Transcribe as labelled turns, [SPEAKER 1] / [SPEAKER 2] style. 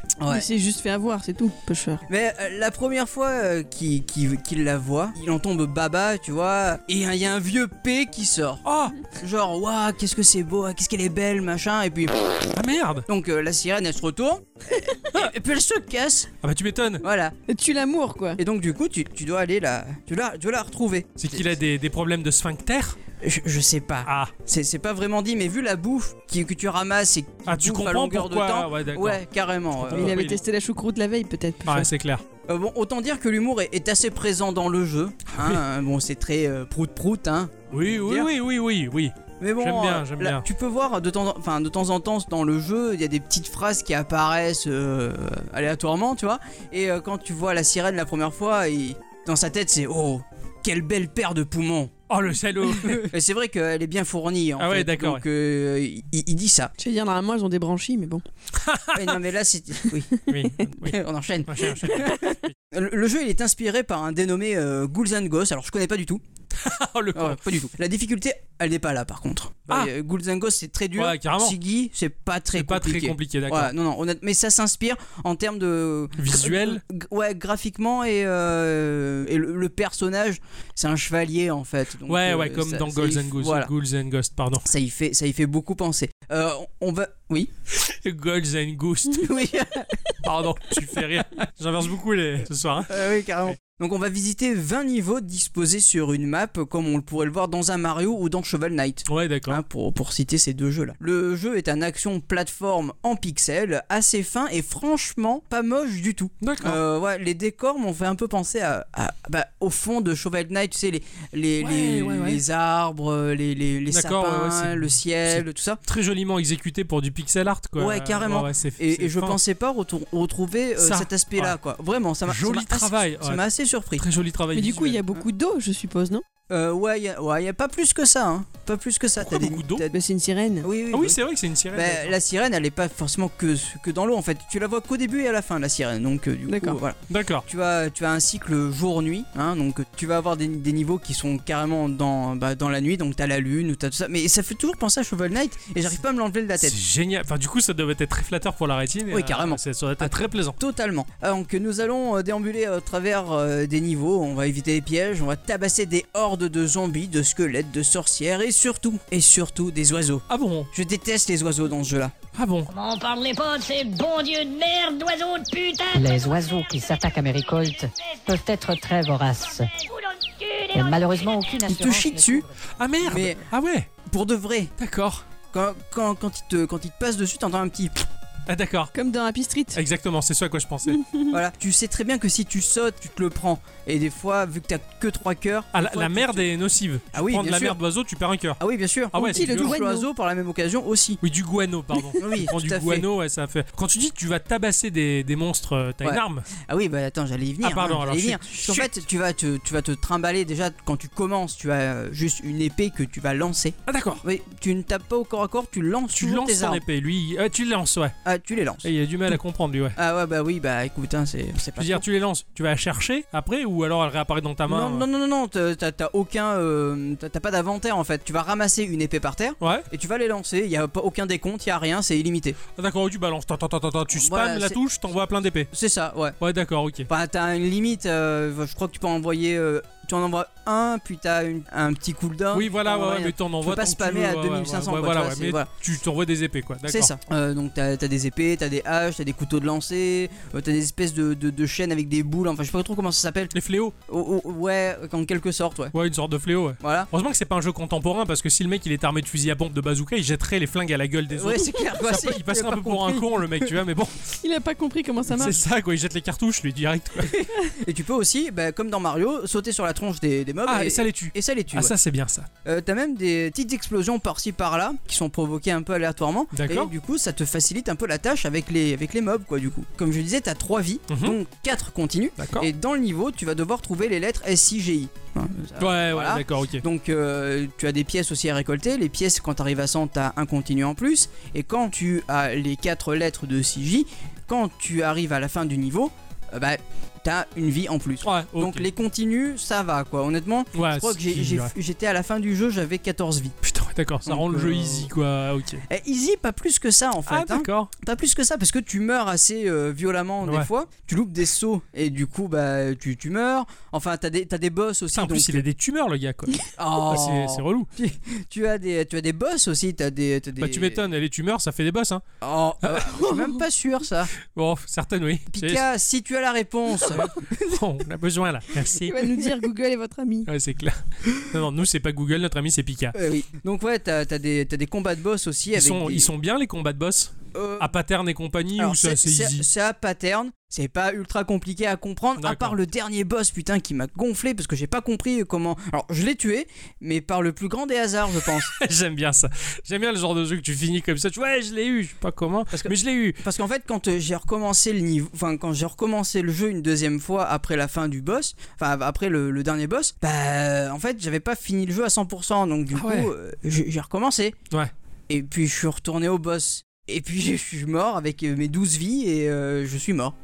[SPEAKER 1] Ouais.
[SPEAKER 2] Il s'est juste fait avoir, c'est tout, pêcheur.
[SPEAKER 1] Mais euh, la première fois euh, qu'il qu'il- qu'il la voit, il en tombe baba, tu vois, et il y a un vieux P qui sort.
[SPEAKER 3] Oh,
[SPEAKER 1] Genre, waouh, qu'est-ce que c'est beau, ah, qu'est-ce qu'elle est belle, machin, et puis.
[SPEAKER 3] ah merde.
[SPEAKER 1] Donc euh, la sirène, elle se retourne, et, et puis elle se casse.
[SPEAKER 3] Ah bah tu m'étonnes.
[SPEAKER 1] Voilà.
[SPEAKER 2] Tu l'amour quoi.
[SPEAKER 1] Et donc, du coup, tu, tu dois aller la. Tu dois, tu dois la retrouver.
[SPEAKER 3] C'est qu'il a des, des problèmes de sphincter
[SPEAKER 1] Je, je sais pas.
[SPEAKER 3] Ah,
[SPEAKER 1] C'est c'est pas vraiment dit, mais vu la bouffe qui, que tu ramasses et que
[SPEAKER 3] ah tu
[SPEAKER 1] bouffes à
[SPEAKER 3] comprends
[SPEAKER 1] longueur
[SPEAKER 3] pourquoi
[SPEAKER 1] de temps.
[SPEAKER 3] Ouais, d'accord.
[SPEAKER 1] Ouais, carrément.
[SPEAKER 3] comprends.
[SPEAKER 1] ouais.
[SPEAKER 2] Il avait
[SPEAKER 3] il-
[SPEAKER 2] testé la choucroute la veille peut-être.
[SPEAKER 3] Ah,
[SPEAKER 2] pêcheur.
[SPEAKER 3] c'est clair.
[SPEAKER 1] Euh, bon, autant dire que l'humour est, est assez présent dans le jeu. hein, bon, c'est très euh, prout-prout, hein.
[SPEAKER 3] Oui, oui,
[SPEAKER 1] Dire.
[SPEAKER 3] oui, oui, oui, oui.
[SPEAKER 1] Mais bon,
[SPEAKER 3] J'aime bien,
[SPEAKER 1] euh,
[SPEAKER 3] j'aime
[SPEAKER 1] là,
[SPEAKER 3] bien.
[SPEAKER 1] tu peux voir de temps, en, enfin, de temps en temps dans le jeu, il y a des petites phrases qui apparaissent euh, aléatoirement, tu vois. Et euh, quand tu vois la sirène la première fois, il- dans sa tête, c'est oh. Quelle belle paire de poumons!
[SPEAKER 3] Oh, le salaud.
[SPEAKER 1] Et c'est vrai qu'elle est bien fournie. En
[SPEAKER 3] Ah ouais,
[SPEAKER 1] fait,
[SPEAKER 3] d'accord,
[SPEAKER 1] Donc, euh, il, il dit ça.
[SPEAKER 2] Je veux dire, normalement, ils ont des branchies, mais bon.
[SPEAKER 1] Ouais, non, mais là, c'est. Oui,
[SPEAKER 3] oui, oui.
[SPEAKER 1] on enchaîne.
[SPEAKER 3] Ah, je- je-
[SPEAKER 1] Le le jeu il est inspiré par un dénommé euh, Ghouls and Ghosts, alors je connais pas du tout.
[SPEAKER 3] Oh, le
[SPEAKER 1] Ah ouais,
[SPEAKER 3] con.
[SPEAKER 1] pas du tout. La difficulté, elle n'est pas là par contre.
[SPEAKER 3] Ah.
[SPEAKER 1] Euh, Ghouls and Ghosts c'est très dur.
[SPEAKER 3] Ouais, carrément.
[SPEAKER 1] Siggy, c'est pas très
[SPEAKER 3] C'est pas
[SPEAKER 1] compliqué.
[SPEAKER 3] très compliqué, d'accord.
[SPEAKER 1] Voilà, non, non, honnête- mais ça s'inspire en termes de.
[SPEAKER 3] Visuel
[SPEAKER 1] G- Ouais, graphiquement et, euh, et le, le personnage, c'est un chevalier en fait. donc,
[SPEAKER 3] ouais,
[SPEAKER 1] euh,
[SPEAKER 3] ouais, comme
[SPEAKER 1] ça-
[SPEAKER 3] dans
[SPEAKER 1] ça
[SPEAKER 3] Ghouls
[SPEAKER 1] y-
[SPEAKER 3] and Ghosts.
[SPEAKER 1] Voilà.
[SPEAKER 3] Ghouls and Ghosts, pardon.
[SPEAKER 1] Ça y, fait, ça y fait beaucoup penser. Euh, on on va. Oui.
[SPEAKER 3] Ghouls and Ghosts,
[SPEAKER 1] oui.
[SPEAKER 3] pardon, tu fais rire. J'inverse beaucoup les... ce soir. hein.
[SPEAKER 1] Ah oui, carrément. Donc on va visiter 20 niveaux disposés sur une map comme on le pourrait le voir dans un Mario ou dans Shovel Knight.
[SPEAKER 3] Ouais, d'accord.
[SPEAKER 1] hein, pour, pour citer ces deux jeux là. Le jeu est un action plateforme en pixel, assez fin et franchement pas moche du tout.
[SPEAKER 3] D'accord.
[SPEAKER 1] Euh, ouais, les décors m'ont fait un peu penser à, à- bah, au fond de Shovel Knight, tu sais, les, les,
[SPEAKER 3] Ouais,
[SPEAKER 1] les,
[SPEAKER 3] ouais, ouais.
[SPEAKER 1] les arbres, les, les, les
[SPEAKER 3] D'accord, ouais, ouais,
[SPEAKER 1] sapins,
[SPEAKER 3] c'est-
[SPEAKER 1] le ciel, tout ça.
[SPEAKER 3] Très joliment exécuté pour du pixel art, quoi.
[SPEAKER 1] Ouais, carrément.
[SPEAKER 3] c'est- c'est
[SPEAKER 1] Et, et je
[SPEAKER 3] fin.
[SPEAKER 1] pensais pas retou- retrouver euh,
[SPEAKER 3] Ça,
[SPEAKER 1] cet aspect-là,
[SPEAKER 3] ouais.
[SPEAKER 1] quoi. Vraiment, ça m'a ça
[SPEAKER 3] Joli
[SPEAKER 1] m'a assez-
[SPEAKER 3] travail,
[SPEAKER 1] ça
[SPEAKER 3] ouais.
[SPEAKER 1] m'a assez surpris.
[SPEAKER 3] Très joli travail.
[SPEAKER 2] Mais du coup, il y
[SPEAKER 3] visuel.
[SPEAKER 2] a beaucoup d'eau, je suppose, non
[SPEAKER 1] Euh, ouais, y a, ouais, y a pas plus que ça, hein. Pas plus que ça.
[SPEAKER 3] Pourquoi
[SPEAKER 1] T'as des-
[SPEAKER 3] beaucoup d'eau
[SPEAKER 1] t'as-
[SPEAKER 2] Bah, C'est une sirène.
[SPEAKER 1] Oui, oui.
[SPEAKER 3] Ah
[SPEAKER 1] oui.
[SPEAKER 3] Euh, oui, c'est vrai que c'est une sirène.
[SPEAKER 1] Bah,
[SPEAKER 3] d'accord.
[SPEAKER 1] la sirène, elle est pas forcément que, que dans l'eau en fait. Tu la vois qu'au début et à la fin, la sirène. Donc, euh, du coup,
[SPEAKER 2] D'accord.
[SPEAKER 1] voilà.
[SPEAKER 3] D'accord.
[SPEAKER 1] Tu as, tu as un cycle jour-nuit. Hein, donc, tu vas avoir des, des niveaux qui sont carrément dans, bah, dans la nuit. Donc, t'as la lune, t'as tout ça. Mais ça fait toujours penser à Shovel Knight et j'arrive pas à me l'enlever de la
[SPEAKER 3] C'est
[SPEAKER 1] tête.
[SPEAKER 3] génial. Enfin, du coup, ça devait être très flatteur pour la rétine. et,
[SPEAKER 1] Oui,
[SPEAKER 3] euh,
[SPEAKER 1] carrément. Ah,
[SPEAKER 3] Ça ça doit être très plaisant.
[SPEAKER 1] Totalement. Donc nous allons euh, déambuler à travers euh, des niveaux, on va éviter les pièges, on va tabasser des hordes de zombies, de squelettes, de sorcières et surtout, et surtout des oiseaux.
[SPEAKER 3] Ah bon
[SPEAKER 1] Je déteste les oiseaux dans ce jeu là.
[SPEAKER 3] Ah bon
[SPEAKER 4] M'en parlez pas de ces bons dieux de merde, d'oiseaux de putain!
[SPEAKER 5] Les oiseaux qui s'attaquent à mes récoltes peuvent être très voraces.
[SPEAKER 4] Vous dans le cul,
[SPEAKER 5] Et
[SPEAKER 4] des
[SPEAKER 5] malheureusement, aucune
[SPEAKER 1] Ils
[SPEAKER 5] assurance.
[SPEAKER 1] te chient
[SPEAKER 5] ne
[SPEAKER 1] dessus,
[SPEAKER 3] Ah merde
[SPEAKER 1] mais
[SPEAKER 3] Ah ouais
[SPEAKER 1] pour de vrai.
[SPEAKER 3] D'accord.
[SPEAKER 1] Quand, quand, quand, ils, te, quand ils te passent dessus, t'entends un petit
[SPEAKER 3] Ah d'accord.
[SPEAKER 2] Comme dans Happy Street.
[SPEAKER 3] Exactement, c'est ce à quoi je pensais.
[SPEAKER 2] Mmh.
[SPEAKER 1] Voilà, tu sais très bien que si tu sautes, tu te le prends. Et des fois, vu que t'as que trois cœurs.
[SPEAKER 3] Ah,
[SPEAKER 1] des
[SPEAKER 3] la,
[SPEAKER 1] fois,
[SPEAKER 3] la
[SPEAKER 1] tu-
[SPEAKER 3] merde est nocive.
[SPEAKER 1] Ah oui,
[SPEAKER 3] Prendre
[SPEAKER 1] bien
[SPEAKER 3] la
[SPEAKER 1] sûr.
[SPEAKER 3] merde d'oiseau, tu perds un cœur.
[SPEAKER 1] Ah oui, bien sûr.
[SPEAKER 3] Ah ouais,
[SPEAKER 2] Qui,
[SPEAKER 3] c'est
[SPEAKER 2] le
[SPEAKER 3] violent.
[SPEAKER 1] touche
[SPEAKER 2] guano.
[SPEAKER 1] l'oiseau par la même occasion aussi.
[SPEAKER 3] Oui, du guano, pardon.
[SPEAKER 1] Oui,
[SPEAKER 3] Prends
[SPEAKER 1] tout
[SPEAKER 3] du
[SPEAKER 1] à fait.
[SPEAKER 3] guano, ouais, ça fait. Quand tu dis que tu vas tabasser des, des monstres, euh, t'as une
[SPEAKER 1] Ouais.
[SPEAKER 3] arme.
[SPEAKER 1] Ah oui, bah attends, j'allais y venir.
[SPEAKER 3] Ah, pardon,
[SPEAKER 1] hein,
[SPEAKER 3] alors,
[SPEAKER 1] j'allais y
[SPEAKER 3] chut,
[SPEAKER 1] venir. Parce qu'en fait, tu vas, te, tu vas te trimballer déjà quand tu commences. Tu as euh, juste une épée que tu vas lancer.
[SPEAKER 3] Ah d'accord.
[SPEAKER 1] Oui, tu ne tapes pas au corps à corps, tu lances
[SPEAKER 3] Tu
[SPEAKER 1] toujours
[SPEAKER 3] lances
[SPEAKER 1] tes
[SPEAKER 3] son
[SPEAKER 1] armes.
[SPEAKER 3] épée, lui. il- Ah, tu le lances, ouais.
[SPEAKER 1] Ah, tu les lances.
[SPEAKER 3] Et il a du mal à comprendre, lui, ouais.
[SPEAKER 1] Ah ouais, bah oui, bah écoute, hein, c'est c'est
[SPEAKER 3] Je
[SPEAKER 1] pas.
[SPEAKER 3] veux dire,
[SPEAKER 1] trop.
[SPEAKER 3] tu les lances, tu vas la chercher après ou alors elle réapparaît dans ta main euh,
[SPEAKER 1] Non, non, non, non, non, t'as t'as- t'as aucun. euh, t'as t'as pas d'inventaire en fait. Tu vas ramasser une épée par terre
[SPEAKER 3] Ouais,
[SPEAKER 1] et tu vas les lancer. Il y a pas aucun décompte, il y a rien, c'est illimité.
[SPEAKER 3] Ah, d'accord, tu balances, Tant, tant, tant, tant, tu spammes
[SPEAKER 1] Voilà,
[SPEAKER 3] la
[SPEAKER 1] c'est-
[SPEAKER 3] touche, t'envoies plein d'épées.
[SPEAKER 1] C'est ça, ouais.
[SPEAKER 3] Ouais, d'accord, ok.
[SPEAKER 1] Bah, t'as une limite, euh, je crois que tu peux envoyer. euh, tu en envoies un, puis t'as une- un petit cooldown.
[SPEAKER 3] Oui, voilà,
[SPEAKER 1] tu peux
[SPEAKER 3] ouais,
[SPEAKER 1] envoyer
[SPEAKER 3] mais t'en envoies
[SPEAKER 1] pas
[SPEAKER 3] tant que
[SPEAKER 1] spammer
[SPEAKER 3] veux,
[SPEAKER 1] à
[SPEAKER 3] ouais, ouais,
[SPEAKER 1] 2500,
[SPEAKER 3] ouais,
[SPEAKER 1] quoi,
[SPEAKER 3] voilà,
[SPEAKER 1] tu vois,
[SPEAKER 3] ouais,
[SPEAKER 1] c'est-
[SPEAKER 3] mais
[SPEAKER 1] voilà.
[SPEAKER 3] tu t'envoies des épées, quoi.
[SPEAKER 1] C'est
[SPEAKER 3] D'accord.
[SPEAKER 1] ça. Euh, donc t'as t'as des épées, t'as des haches, t'as des couteaux de lancer, euh, t'as des espèces de, de- de chaînes avec des boules, enfin je sais pas trop comment ça s'appelle.
[SPEAKER 3] Les fléaux,
[SPEAKER 1] Oh, oh, ouais, en quelque sorte, ouais.
[SPEAKER 3] ouais, une sorte de fléau, ouais.
[SPEAKER 1] Voilà.
[SPEAKER 3] Heureusement que c'est pas un jeu contemporain parce que si le mec il est armé de fusil à pompe de bazooka, il jetterait les flingues à la gueule des
[SPEAKER 1] Ouais,
[SPEAKER 3] autres.
[SPEAKER 1] c'est clair, quoi.
[SPEAKER 3] Ça
[SPEAKER 1] c'est-
[SPEAKER 3] peut- il passerait
[SPEAKER 1] j'ai
[SPEAKER 3] un
[SPEAKER 1] pas
[SPEAKER 3] peu pour
[SPEAKER 1] compris.
[SPEAKER 3] un con le mec, tu vois, mais bon,
[SPEAKER 2] Il a pas compris comment ça
[SPEAKER 3] c'est
[SPEAKER 2] marche.
[SPEAKER 3] ça quoi, il jette les cartouches lui direct. quoi.
[SPEAKER 1] Et tu peux aussi, bah, comme dans Mario, sauter sur la tronche des, des mobs
[SPEAKER 3] Ah,
[SPEAKER 1] et,
[SPEAKER 3] et ça les tue.
[SPEAKER 1] et ça les tue.
[SPEAKER 3] Ah,
[SPEAKER 1] ouais.
[SPEAKER 3] ça c'est bien ça.
[SPEAKER 1] Euh, t'as même des petites explosions par-ci par-là qui sont provoquées un peu aléatoirement.
[SPEAKER 3] D'accord.
[SPEAKER 1] Et du coup, ça te facilite un peu la tâche avec les, avec les mobs, quoi, du coup. Comme je disais, t'as 3 vies,
[SPEAKER 3] Mhm.
[SPEAKER 1] donc 4 continues.
[SPEAKER 3] D'accord.
[SPEAKER 1] Et dans le niveau, tu vas devoir trouver les lettres SIGI. Hein, ça-
[SPEAKER 3] Ouais, ouais,
[SPEAKER 1] voilà.
[SPEAKER 3] d'accord, ok.
[SPEAKER 1] Donc euh, tu as des pièces aussi à récolter, les pièces quand tu arrives à 100 t'as un continu en plus, et quand tu as les 4 lettres de 6J, quand tu arrives à la fin du niveau, euh, bah t'as une vie en plus.
[SPEAKER 3] Ouais, ok.
[SPEAKER 1] Donc les continus ça va quoi, honnêtement,
[SPEAKER 3] Ouais,
[SPEAKER 1] je crois que
[SPEAKER 3] si,
[SPEAKER 1] j'ai- j'ai-
[SPEAKER 3] ouais.
[SPEAKER 1] j'étais à la fin du jeu j'avais 14 vies.
[SPEAKER 3] Putain, ouais, d'accord, ça
[SPEAKER 1] Donc,
[SPEAKER 3] rend le jeu
[SPEAKER 1] euh,
[SPEAKER 3] easy quoi, ok.
[SPEAKER 1] Eh, easy pas plus que ça en fait,
[SPEAKER 3] ah,
[SPEAKER 1] hein.
[SPEAKER 3] d'accord.
[SPEAKER 1] pas plus que ça parce que tu meurs assez euh, violemment
[SPEAKER 3] Ouais.
[SPEAKER 1] des fois, tu loupes des sauts et du coup bah tu, tu meurs, enfin t'as des, t'as des boss aussi.
[SPEAKER 3] Putain, Ah, en
[SPEAKER 1] donc-
[SPEAKER 3] plus, il a des tumeurs, le gars, quoi.
[SPEAKER 1] Oh.
[SPEAKER 3] Ah, c'est- c'est relou.
[SPEAKER 1] tu, as des, tu as des boss aussi, t'as des... t'as
[SPEAKER 3] Bah,
[SPEAKER 1] des-
[SPEAKER 3] tu m'étonnes, les tumeurs, ça fait des boss, hein.
[SPEAKER 1] Oh, euh, je suis même pas sûr ça.
[SPEAKER 3] Bon, certaines, oui. C'est-
[SPEAKER 1] Pika, si tu as la réponse.
[SPEAKER 3] Oh, on a besoin, là. Merci.
[SPEAKER 2] Il va nous dire Google est votre ami.
[SPEAKER 3] Ouais, c'est clair. Non, non, nous, c'est pas Google, notre ami, c'est Pika.
[SPEAKER 1] Euh, oui. Donc ouais, t'as as des, t'as des combats de boss aussi.
[SPEAKER 3] Ils
[SPEAKER 1] avec
[SPEAKER 3] sont,
[SPEAKER 1] des-
[SPEAKER 3] ils sont bien, les combats de boss
[SPEAKER 1] euh,
[SPEAKER 3] À pattern et compagnie,
[SPEAKER 1] alors,
[SPEAKER 3] ou ça, c'est easy
[SPEAKER 1] c'est à pattern. C'est pas ultra compliqué à comprendre, à
[SPEAKER 3] D'accord.
[SPEAKER 1] part le dernier boss putain qui m'a gonflé parce que j'ai pas compris comment. Alors je l'ai tué, mais par le plus grand des hasards je pense.
[SPEAKER 3] J'aime bien ça. J'aime bien le genre de jeu que tu finis comme ça. Tu vois, ouais, je l'ai eu, je sais pas comment,
[SPEAKER 1] Parce que-
[SPEAKER 3] mais je l'ai eu.
[SPEAKER 1] Parce qu'en fait, quand euh, j'ai recommencé le niveau, enfin quand j'ai recommencé le jeu une deuxième fois après la fin du boss, enfin après le, le dernier boss, bah euh, en fait j'avais pas fini le jeu à 100%, donc du
[SPEAKER 3] Ah
[SPEAKER 1] coup
[SPEAKER 3] ouais.
[SPEAKER 1] euh, j'ai j'ai recommencé.
[SPEAKER 3] Ouais.
[SPEAKER 1] Et puis je suis retourné au boss. Et puis je suis mort avec euh, mes 12 vies et euh, je suis mort.